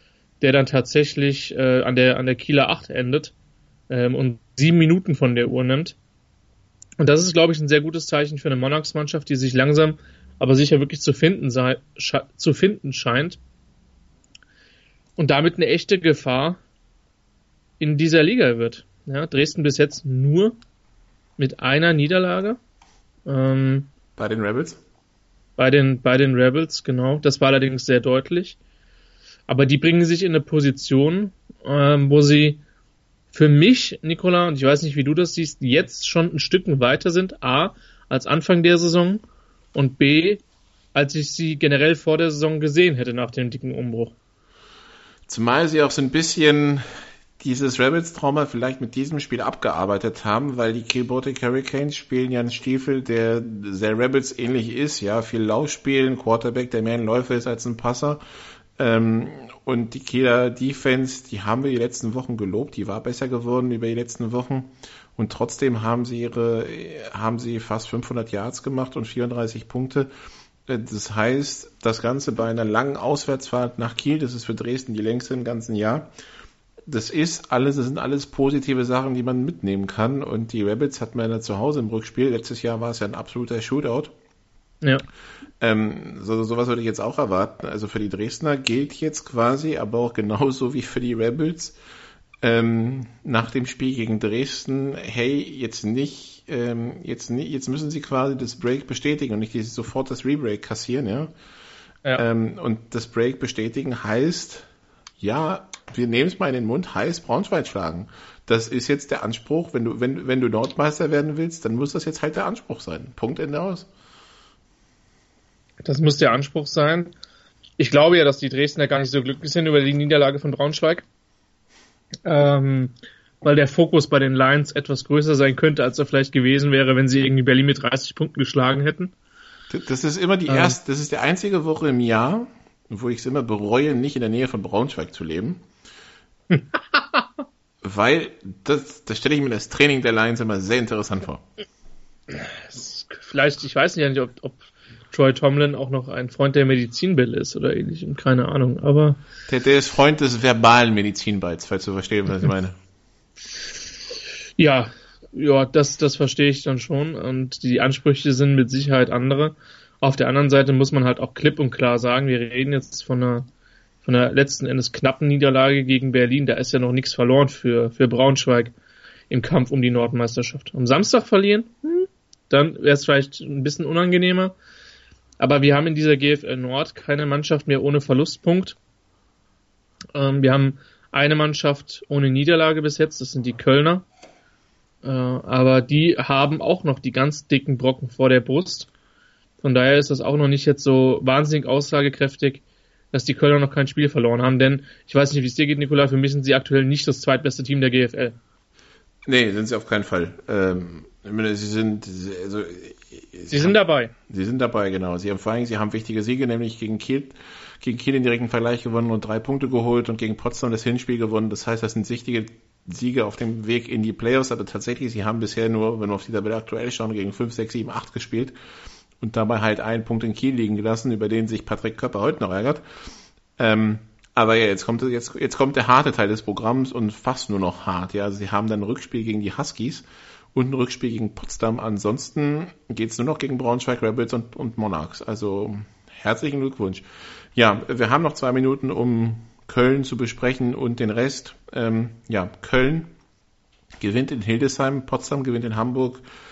der dann tatsächlich äh, an der an der Kieler 8 endet ähm, und sieben Minuten von der Uhr nimmt. Und das ist, glaube ich, ein sehr gutes Zeichen für eine Monarchs-Mannschaft, die sich langsam, aber sicher wirklich zu finden, sei, zu finden scheint. Und damit eine echte Gefahr in dieser Liga wird. Ja, Dresden bis jetzt nur mit einer Niederlage. Ähm, bei den Rebels? Bei den, bei den Rebels, genau. Das war allerdings sehr deutlich. Aber die bringen sich in eine Position, ähm, wo sie für mich, Nicola, und ich weiß nicht, wie du das siehst, jetzt schon ein Stück weiter sind, A, als Anfang der Saison und B, als ich sie generell vor der Saison gesehen hätte nach dem dicken Umbruch. Zumal sie auch so ein bisschen dieses Rebels-Trauma vielleicht mit diesem Spiel abgearbeitet haben, weil die Kiel Baltic Hurricanes spielen ja einen Stiefel, der sehr Rebels ähnlich ist, ja, viel Laufspielen, Quarterback, der mehr ein Läufer ist als ein Passer. Ähm, und die Kieler Defense, die haben wir die letzten Wochen gelobt, die war besser geworden über die letzten Wochen. Und trotzdem haben sie ihre, haben sie fast 500 Yards gemacht und 34 Punkte. Äh, das heißt, das Ganze bei einer langen Auswärtsfahrt nach Kiel, das ist für Dresden die längste im ganzen Jahr. Das ist alles, das sind alles positive Sachen, die man mitnehmen kann. Und die Rabbits hat man ja zu Hause im Rückspiel. Letztes Jahr war es ja ein absoluter Shootout. Ja. Ähm, so, sowas würde ich jetzt auch erwarten. Also für die Dresdner gilt jetzt quasi, aber auch genauso wie für die Rebels, ähm, nach dem Spiel gegen Dresden, hey, jetzt nicht, ähm, jetzt nicht, jetzt müssen sie quasi das Break bestätigen und nicht sofort das Rebreak kassieren, ja. ja. Ähm, und das Break bestätigen heißt, ja, wir nehmen es mal in den Mund, heißt Braunschweig schlagen. Das ist jetzt der Anspruch, wenn du, wenn, wenn du Nordmeister werden willst, dann muss das jetzt halt der Anspruch sein. Punkt Ende aus. Das muss der Anspruch sein. Ich glaube ja, dass die Dresdner gar nicht so glücklich sind über die Niederlage von Braunschweig. Ähm, weil der Fokus bei den Lions etwas größer sein könnte, als er vielleicht gewesen wäre, wenn sie irgendwie Berlin mit 30 Punkten geschlagen hätten. Das ist immer die ähm. erste, das ist die einzige Woche im Jahr, wo ich es immer bereue, nicht in der Nähe von Braunschweig zu leben. weil das, das stelle ich mir das Training der Lions immer sehr interessant vor. Vielleicht, ich weiß nicht, ob, ob Troy Tomlin auch noch ein Freund der Medizinbälle ist oder ähnlichem, keine Ahnung, aber. Der, der ist Freund des verbalen Medizinballs, falls du verstehst, was ich meine. Ja, ja, das, das verstehe ich dann schon und die Ansprüche sind mit Sicherheit andere. Auf der anderen Seite muss man halt auch klipp und klar sagen, wir reden jetzt von einer, von einer letzten Endes knappen Niederlage gegen Berlin. Da ist ja noch nichts verloren für, für Braunschweig im Kampf um die Nordmeisterschaft. Am Samstag verlieren, hm, dann wäre es vielleicht ein bisschen unangenehmer. Aber wir haben in dieser GFL Nord keine Mannschaft mehr ohne Verlustpunkt. Ähm, wir haben eine Mannschaft ohne Niederlage bis jetzt, das sind die Kölner. Äh, aber die haben auch noch die ganz dicken Brocken vor der Brust. Von daher ist das auch noch nicht jetzt so wahnsinnig aussagekräftig, dass die Kölner noch kein Spiel verloren haben. Denn ich weiß nicht, wie es dir geht, Nikola, für mich sind sie aktuell nicht das zweitbeste Team der GFL. Nee, sind sie auf keinen Fall. Ähm, sie sind, also Sie sind dabei. Sie sind dabei, genau. Sie haben vor allem, sie haben wichtige Siege, nämlich gegen Kiel, gegen Kiel den direkten Vergleich gewonnen und drei Punkte geholt und gegen Potsdam das Hinspiel gewonnen. Das heißt, das sind wichtige Siege auf dem Weg in die Playoffs, aber tatsächlich, sie haben bisher nur, wenn wir auf die Tabelle aktuell schauen, gegen 5, 6, 7, 8 gespielt und dabei halt einen Punkt in Kiel liegen gelassen, über den sich Patrick Köpper heute noch ärgert. Ähm, aber ja, jetzt kommt, jetzt, jetzt kommt der harte Teil des Programms und fast nur noch hart. Ja, sie haben dann ein Rückspiel gegen die Huskies und ein Rückspiel gegen Potsdam. Ansonsten geht's nur noch gegen Braunschweig Rebels und, und Monarchs. Also herzlichen Glückwunsch. Ja, wir haben noch zwei Minuten, um Köln zu besprechen und den Rest. Ähm, ja, Köln gewinnt in Hildesheim, Potsdam gewinnt in Hamburg.